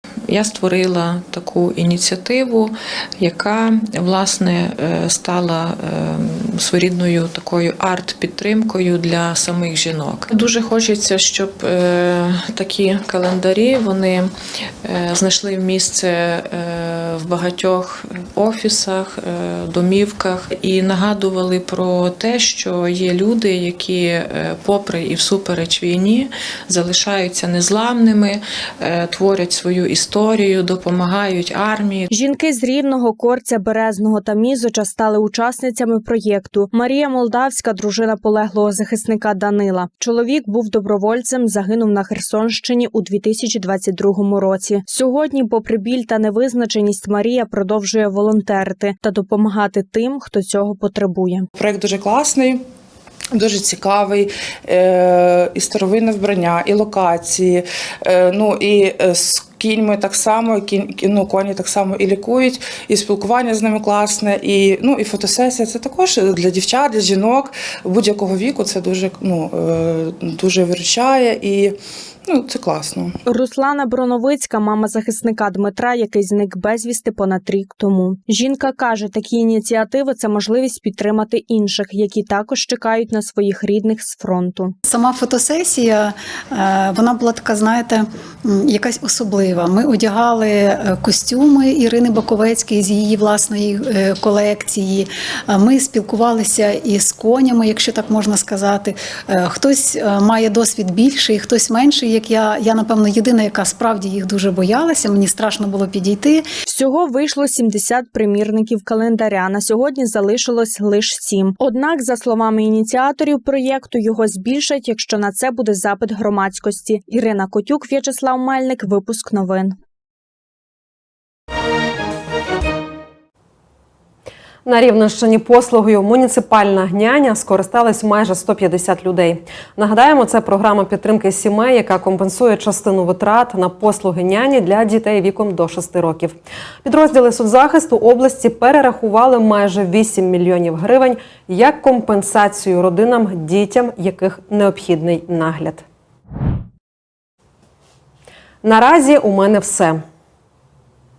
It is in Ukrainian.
Я створила таку ініціативу, яка власне е, стала е, своєрідною такою арт-підтримкою для самих жінок. Дуже хочеться, щоб е, такі календарі вони знайшли місце в багатьох офісах, домівках і нагадували про те, що є люди, які, попри і всупереч війні, залишаються незламними, творять свою історію, допомагають армії. Жінки з рівного корця Березного та Мізоча стали учасницями проєкту. Марія Молдавська, дружина полеглого захисника Данила. Чоловік був добровольцем, загинув на Херсонщині у 2022 році. Сьогодні, попри біль та невизначеність, Марія продовжує волонтерити та допомагати тим, хто цього потребує. Проект дуже класний. Дуже цікавий, е, і старовинне вбрання, і локації. Е, ну і е, з кіньми так само, ну, коні так само і лікують, і спілкування з ними класне, і ну і фотосесія. Це також для дівчат, для жінок будь-якого віку. Це дуже ну дуже виручає і. Ну, це класно. Руслана Броновицька, мама захисника Дмитра, який зник безвісти понад рік тому. Жінка каже, такі ініціативи це можливість підтримати інших, які також чекають на своїх рідних з фронту. Сама фотосесія, е, вона була така, знаєте, якась особлива. Ми одягали е, костюми Ірини Баковецької з її власної е, колекції. Ми спілкувалися із конями, якщо так можна сказати. Хтось має досвід більший, хтось менший, як я. Я, напевно, єдина, яка справді їх дуже боялася. Мені страшно було підійти. Всього вийшло 70 примірників календаря. На сьогодні залишилось лише 7. Однак, за словами ініціаторів проєкту, його збільшать, якщо на це буде запит громадськості. Ірина Котюк, В'ячеслав Мельник, випуск новин. На Рівненщині послугою муніципальна няня скористались майже 150 людей. Нагадаємо, це програма підтримки сімей, яка компенсує частину витрат на послуги няні для дітей віком до 6 років. Підрозділи соцзахисту області перерахували майже 8 мільйонів гривень як компенсацію родинам, дітям, яких необхідний нагляд. Наразі у мене все.